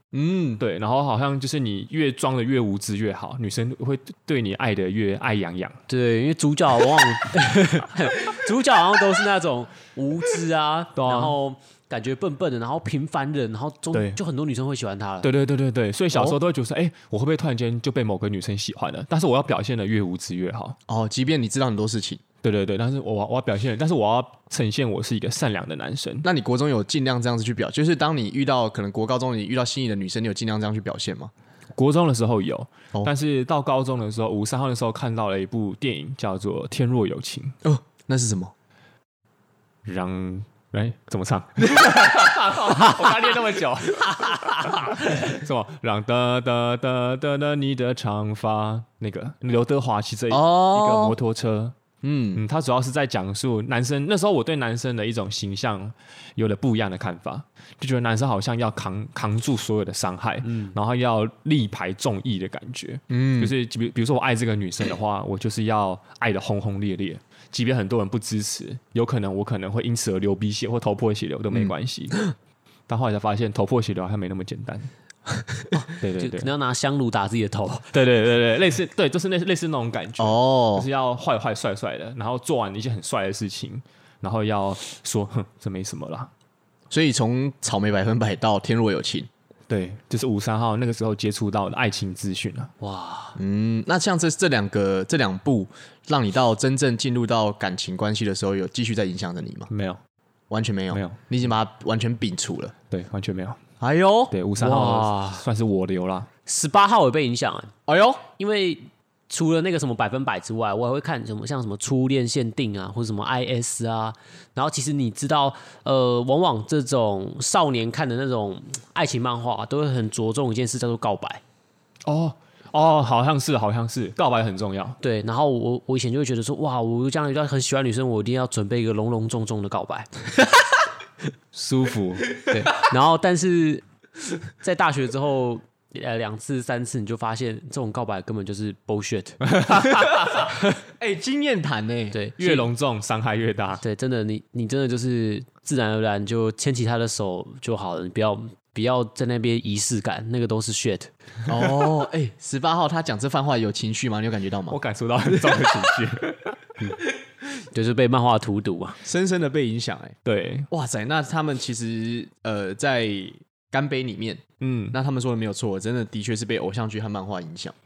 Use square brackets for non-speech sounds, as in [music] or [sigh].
嗯，对，然后好像就是你越装的越无知越好，女生会对你爱的越爱洋洋，啊对，因为主角往往 [laughs] 主角好像都是那种无知啊，对啊然后感觉笨笨的，然后平凡人，然后中对就很多女生会喜欢他了。对对对对对，所以哦小时候都会觉得说，哎、我会不会突然间就被某个女生喜欢了？但是我要表现的越无知越好，哦，即便你知道很多事情，对对对，但是我我要表现，但是我要呈现我是一个善良的男生，那你国中有尽量这样子去表，就是当你遇到可能国高中你遇到心仪的女生，你有尽量这样去表现吗？国中的时候有，哦但是到高中的时候，五三号的时候看到了一部电影叫做《天若有情》，哦，那是什么？让哎怎 [laughs] 么唱？我刚练那么久， [laughs] 什么让哒哒哒哒哒你的长发？那个刘德华骑着一、一个摩哦，托车，嗯，嗯，他主要是在讲述男生。那时候我对男生的一种形象有了不一样的看法，就觉得男生好像要扛扛住所有的伤害，然后要力排众议的感觉。嗯，就是比比如说我爱这个女生的话，我就是要爱的轰轰烈烈，即便很多人不支持，有可能我可能会因此而流鼻血或头破血流都没关系。 [gasps] 但后来才发现，头破血流还没那么简单。哦对对就对可能要拿香炉打自己的头，对对对对，类似对，就是类似类似那种感觉。就哦是，要坏坏帅帅的，然后做完一件很帅的事情，然后要说哼，这没什么啦。所以从草莓百分百到天若有情，对，就是五三号那个时候接触到的爱情资讯啊。哇，嗯，那像这这两个这两部，让你到真正进入到感情关系的时候，有继续在影响着你吗？没有，完全没有，没有，你已经把它完全摒除了。对，完全没有。哎呦，对，五三哇号算是我流啦。十八号也被影响、欸，哎呦，因为除了那个什么百分百之外，我还会看什么像什么初恋限定啊，或者什么 IS 啊。然后其实你知道，呃，往往这种少年看的那种嗯爱情漫画、都会很着重一件事，叫做告白。哦哦，好像是，好像是，告白很重要。对，然后我我以前就会觉得说，哇，我将来要很喜欢女生，我一定要准备一个隆隆重重的告白。舒服，对，然后，但是在大学之后，呃，两次三次你就发现这种告白根本就是 bullshit。哎、经验谈欸呢？对， [laughs] 越隆重伤害越大。对，真的，你你真的就是自然而然就牵起他的手就好了，你不要不要在那边仪式感，那个都是 shit。 [laughs] 哦，哎、十八号他讲这番话有情绪吗？你有感觉到吗我？感受到很重的情 [laughs] 绪。就是被漫画荼毒啊！深深的被影响，哎，对，哇塞，那他们其实呃在干杯里面，嗯，那他们说的没有错，真的的确是被偶像剧和漫画影响。